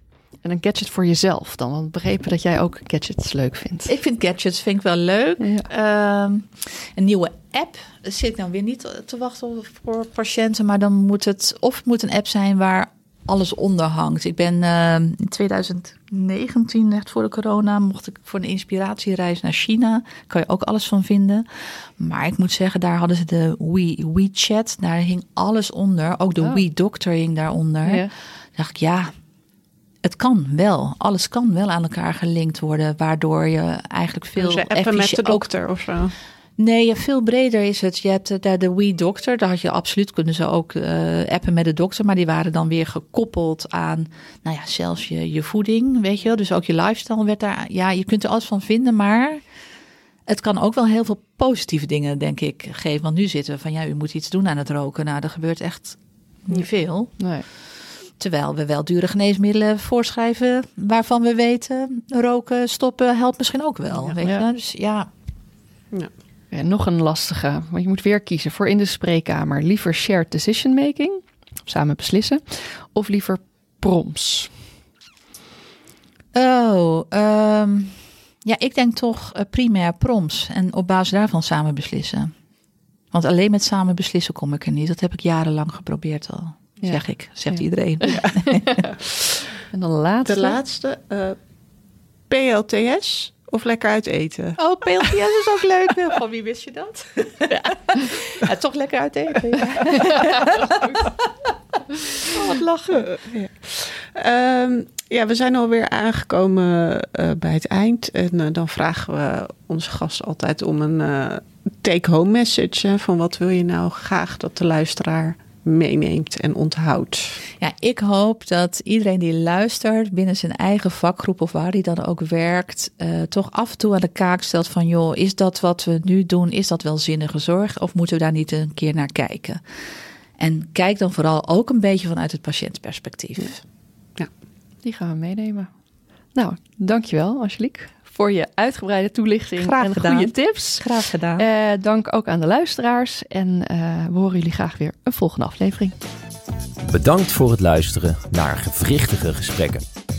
En een gadget voor jezelf dan? Want begrepen dat jij ook gadgets leuk vindt. Ik vind gadgets vind ik wel leuk. Ja. Ehm, een nieuwe app zit ik dan weer niet te wachten voor patiënten, maar dan moet het of moet een app zijn waar alles onder hangt. Ik ben ehm, in 2019, echt voor de corona, mocht ik voor een inspiratiereis naar China. Kan je ook alles van vinden. Maar ik moet zeggen, daar hadden ze de We, WeChat. Daar hing alles onder. Ook de Oh. We Doctor hing daaronder. Ja. dacht ik, ja, het kan wel. Alles kan wel aan elkaar gelinkt worden, waardoor je eigenlijk veel appen met de dokter of zo. Nee, veel breder is het. Je hebt eh, daar de We Doctor. Daar had je absoluut kunnen ze ook eh, appen met de dokter. Maar die waren dan weer gekoppeld aan, nou ja, zelfs je, je voeding, weet je wel. Dus ook je lifestyle werd daar. Ja, je kunt er alles van vinden, maar het kan ook wel heel veel positieve dingen, denk ik, geven. Want nu zitten we van, ja, u moet iets doen aan het roken. Nou, er gebeurt echt niet veel. Nee. Terwijl we wel dure geneesmiddelen voorschrijven waarvan we weten, roken, stoppen helpt misschien ook wel. Ja. Weet Ja. je? Dus ja, Ja, nog een lastige, want je moet weer kiezen voor in de spreekkamer. Liever shared decision making, samen beslissen, of liever proms. Oh, ehm, ja, ik denk toch eh, primair proms en op basis daarvan samen beslissen. Want alleen met samen beslissen kom ik er niet. Dat heb ik jarenlang geprobeerd al, Ja. zeg ik, zegt Ja. iedereen. En dan de laatste. De laatste, eh, PLTS of lekker uit eten? Oh, PLTS is ook leuk. Van wie wist je dat? ja. toch lekker uit eten. Ja. oh, wat lachen. Ehm, ja, we zijn alweer aangekomen eh, bij het eind. En eh, dan vragen we onze gast altijd om een eh, take-home message. Hè, van wat wil je nou graag dat de luisteraar meeneemt en onthoudt. Ja, ik hoop dat iedereen die luistert binnen zijn eigen vakgroep of waar hij dan ook werkt, eh, toch af en toe aan de kaak stelt van joh, is dat wat we nu doen, is dat wel zinnige zorg of moeten we daar niet een keer naar kijken? En kijk dan vooral ook een beetje vanuit het patiëntperspectief. Die gaan we meenemen. Nou, dankjewel Angelique voor je uitgebreide toelichting Graag en gedaan. goede tips. Graag gedaan. Eh, dank ook aan de luisteraars en eh, we horen jullie graag weer een volgende aflevering. Bedankt voor het luisteren naar gewrichtige gesprekken.